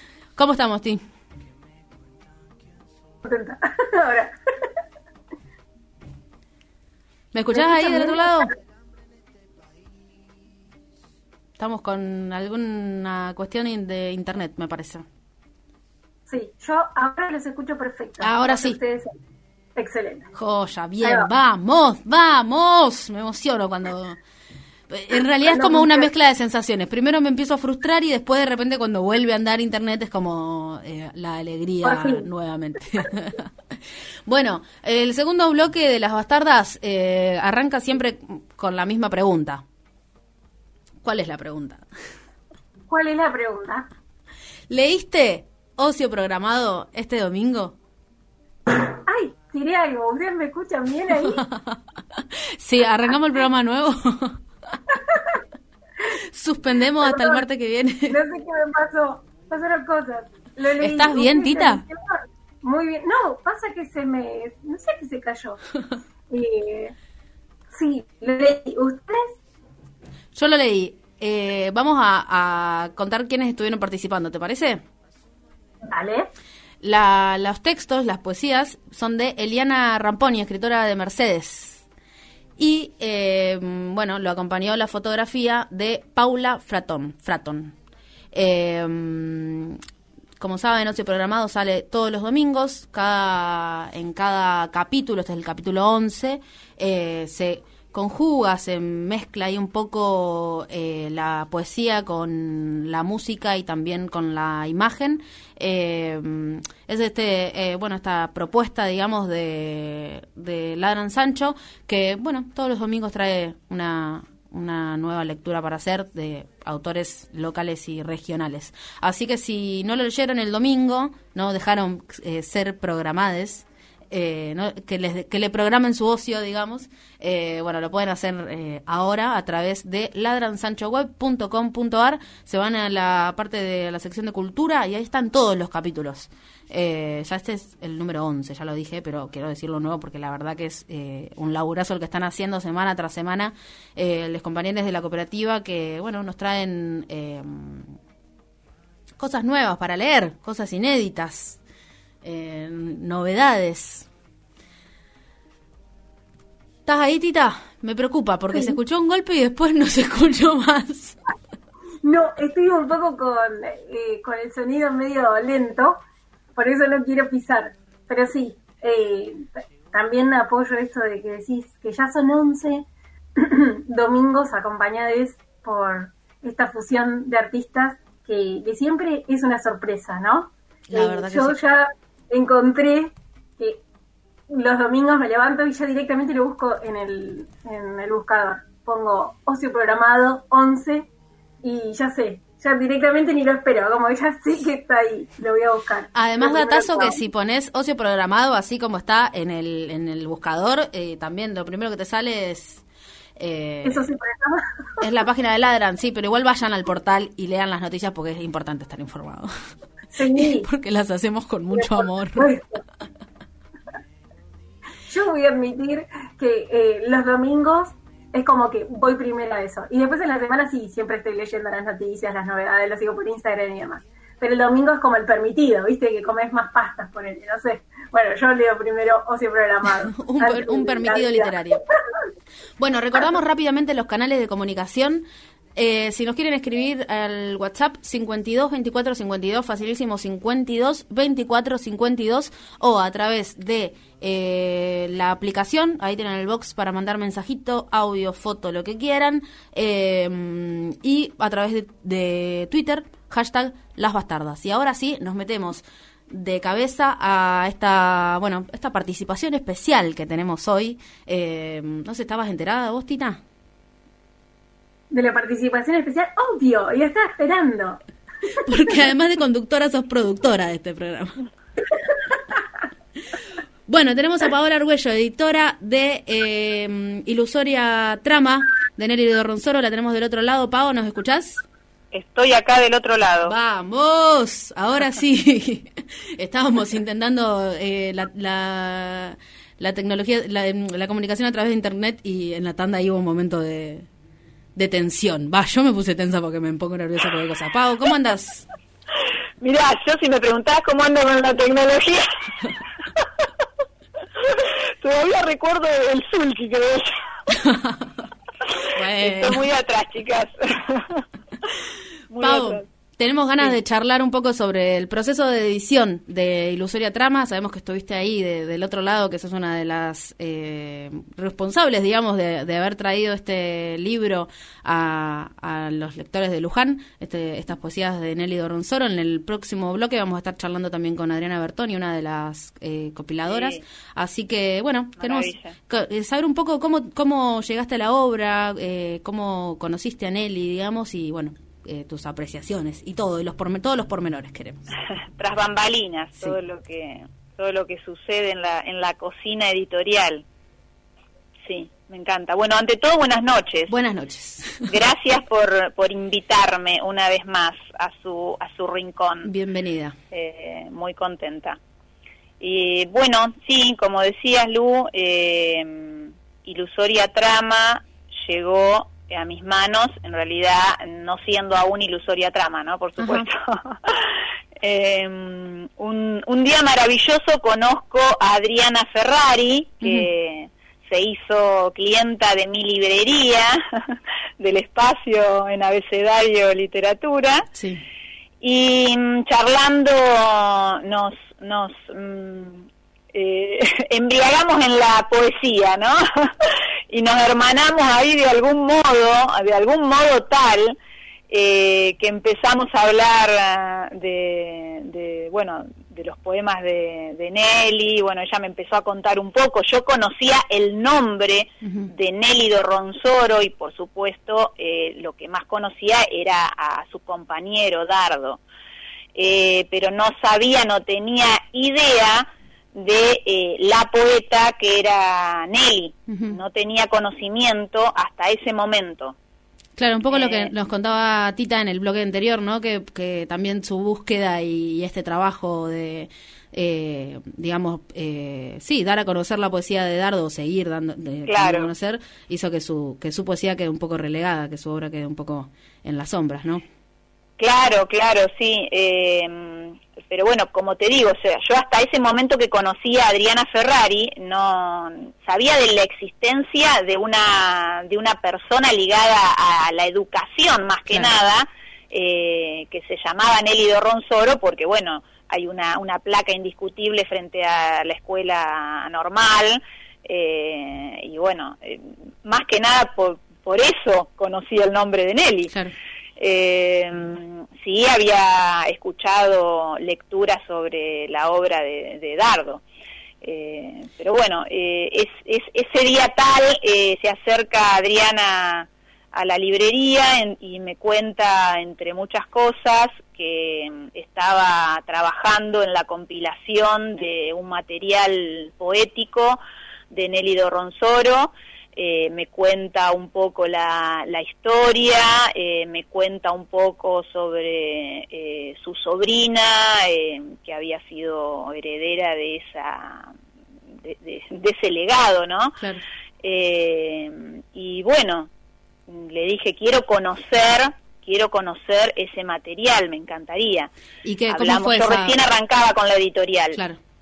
¿Cómo estamos, Ti? Contenta. Ahora. ¿Me escuchás ¿Me ahí del otro lado? Estamos con alguna cuestión de internet, me parece. Sí, yo ahora los escucho perfecto. Ahora sí. ustedes. Excelente. Joya, bien, va. vamos, vamos. Me emociono cuando... En realidad es como una me- mezcla de sensaciones. Primero me empiezo a frustrar y después de repente cuando vuelve a andar internet es como eh, la alegría nuevamente. bueno, el segundo bloque de las bastardas eh, arranca siempre con la misma pregunta. ¿Cuál es la pregunta? ¿Cuál es la pregunta? ¿Leíste Ocio Programado este domingo? Ay, tiré algo. ¿Ustedes me escuchan bien ahí? Sí, arrancamos el programa nuevo. Suspendemos hasta el martes que viene. No sé qué me pasó. Pasaron cosas. Lo leí. ¿Estás bien, Tita? Muy bien. No, pasa que se me... No sé qué se cayó. Eh, sí, lo leí. ¿Ustedes? Yo lo leí. eh, vamos a, a contar quiénes estuvieron participando, ¿te parece? Vale. La- los textos, las poesías, son de Eliana Ramponi, escritora de Mercedes. Y, eh, bueno, lo acompañó la fotografía de Paula Fraton. Fraton. Eh, como saben, Ocio Programado sale todos los domingos. Cada, en cada capítulo, este es el capítulo 11, eh, se conjuga, se mezcla ahí un poco eh, la poesía con la música y también con la imagen. Eh, es este, eh, bueno, esta propuesta, digamos, de, de Ladran Sancho, que, bueno, todos los domingos trae una, una nueva lectura para hacer de autores locales y regionales. Así que si no lo leyeron el domingo, no dejaron eh, ser programadas, eh, ¿no? que, les, que le programen su ocio, digamos, eh, bueno, lo pueden hacer eh, ahora a través de ladransanchoweb.com.ar. Se van a la parte de la sección de cultura y ahí están todos los capítulos. Eh, ya este es el número 11, ya lo dije, pero quiero decirlo nuevo porque la verdad que es eh, un laburazo el que están haciendo semana tras semana eh, los compañeros de la cooperativa que, bueno, nos traen cosas nuevas para leer, cosas inéditas, eh, novedades. ¿Estás ahí, Tita? Me preocupa porque se escuchó un golpe y después no se escuchó más. No, estoy un poco con, eh, con el sonido medio lento, por eso no quiero pisar. Pero sí, eh, también apoyo esto de que decís que ya son 11 domingos acompañados por esta fusión de artistas que, que siempre es una sorpresa, ¿no? La Eh, verdad que yo sí. ya encontré que los domingos me levanto y ya directamente lo busco en el, en el buscador. Pongo ocio programado 11 y ya sé, ya directamente ni lo espero, como ya sé que está ahí, lo voy a buscar. Además, datazo que si pones ocio programado así como está en el, en el buscador, eh, también lo primero que te sale es... eh, Eso sí. Es la página de Ladran, sí, pero igual vayan al portal y lean las noticias porque es importante estar informado. Sí. porque las hacemos con mucho amor. Yo voy a admitir que eh, los domingos es como que voy primero a eso. Y después en la semana sí, siempre estoy leyendo las noticias, las novedades, lo sigo por Instagram y demás. Pero el domingo es como el permitido, ¿viste? Que comes más pastas por él, no sé. Bueno, yo leo primero ocio programado. un, per- un permitido literario. Bueno, recordamos rápidamente los canales de comunicación. Eh, si nos quieren escribir al WhatsApp 52 24 52, facilísimo 52 24 52, o a través de eh, la aplicación, ahí tienen el box para mandar mensajito, audio, foto, lo que quieran, eh, y a través de, Twitter, hashtag las bastardas. Y ahora sí, nos metemos de cabeza a esta, bueno, esta participación especial que tenemos hoy. Eh, no sé, ¿estabas enterada vos, Tita? De la participación especial, obvio, y la estaba esperando. Porque además de conductora, sos productora de este programa. Bueno, tenemos a Paola Argüello, editora de eh, Ilusoria Trama, de Nelly de Ronsoro. La tenemos del otro lado. Pao, ¿nos escuchás? Estoy acá del otro lado. ¡Vamos! Ahora sí. Estábamos intentando eh, la, la, la tecnología, la, la comunicación a través de Internet y en la tanda ahí hubo un momento de, de tensión. Va, yo me puse tensa porque me pongo nerviosa por cosas. Pau, ¿cómo andas? Mirá, yo si me preguntás cómo ando con la tecnología, todavía recuerdo el Zulki, creo yo. Bueno. Estoy muy atrás, chicas. Muy Pau, atrás. Tenemos ganas de charlar un poco sobre el proceso de edición de Ilusoria Trama. Sabemos que estuviste ahí de- del otro lado, que sos una de las eh, responsables, digamos, de, de haber traído este libro a, a los lectores de Luján, este, estas poesías de Nelly Doronsoro. En el próximo bloque vamos a estar charlando también con Adriana Bertoni, una de las eh, compiladoras. Sí. Así que, bueno, queremos eh, saber un poco cómo, cómo llegaste a la obra, eh, cómo conociste a Nelly, digamos, y bueno, eh, tus apreciaciones y todo, y los todos los pormenores queremos. Tras bambalinas, Sí. todo lo que todo lo que sucede en la en la cocina editorial. Sí, me encanta. Bueno, ante todo, buenas noches. Buenas noches. Gracias por, por invitarme una vez más a su a su rincón. Bienvenida. eh, muy contenta. Y bueno, sí, como decías Lu, eh, Ilusoria Trama llegó a mis manos, en realidad no siendo aún ilusoria trama, ¿no? Por supuesto. eh, un, un, día maravilloso conozco a Adriana Ferrari, que se hizo clienta de mi librería, del espacio en abecedario literatura. Sí. Y mm, charlando nos, nos mm, eh, embriagamos en la poesía, ¿no? y nos hermanamos ahí de algún modo, de algún modo tal, eh, que empezamos a hablar ah, de, de, bueno, de los poemas de, de, Nelly, bueno, ella me empezó a contar un poco, yo conocía el nombre uh -huh. de Nelly de Ronsoro y por supuesto eh, lo que más conocía era a su compañero Dardo, eh, pero no sabía, no tenía idea de eh, la poeta que era Nelly, uh -huh. no tenía conocimiento hasta ese momento. Claro, un poco eh, lo que nos contaba Tita en el bloque anterior, ¿no? Que, que también su búsqueda y, este trabajo de, eh, digamos, eh, sí, dar a conocer la poesía de Dardo, seguir dando de, claro. a conocer, hizo que su que su poesía quede un poco relegada, que su obra quede un poco en las sombras, ¿no? Claro, claro, sí. Pero bueno, como te digo, o sea, yo hasta ese momento que conocí a Adriana Ferrari no sabía de la existencia de una de una persona ligada a la educación más que claro. nada eh, que se llamaba Nelly de Ronsoro porque bueno hay una una placa indiscutible frente a la escuela normal eh, y bueno eh, más que nada por por eso conocí el nombre de Nelly. Claro. Eh, sí había escuchado lecturas sobre la obra de, de Dardo. Eh, pero bueno, eh, es, es, ese día tal eh, se acerca Adriana a la librería en, y me cuenta, entre muchas cosas, que estaba trabajando en la compilación de un material poético de Nelly Dorronsoro, eh, me cuenta un poco la, la historia, eh, me cuenta un poco sobre eh, su sobrina, eh, que había sido heredera de esa de, de, de ese legado, ¿no? Claro. Eh, y bueno, le dije, quiero conocer quiero conocer ese material, me encantaría. ¿Y qué, Hablamos, cómo fue yo esa... recién arrancaba con la editorial. Claro.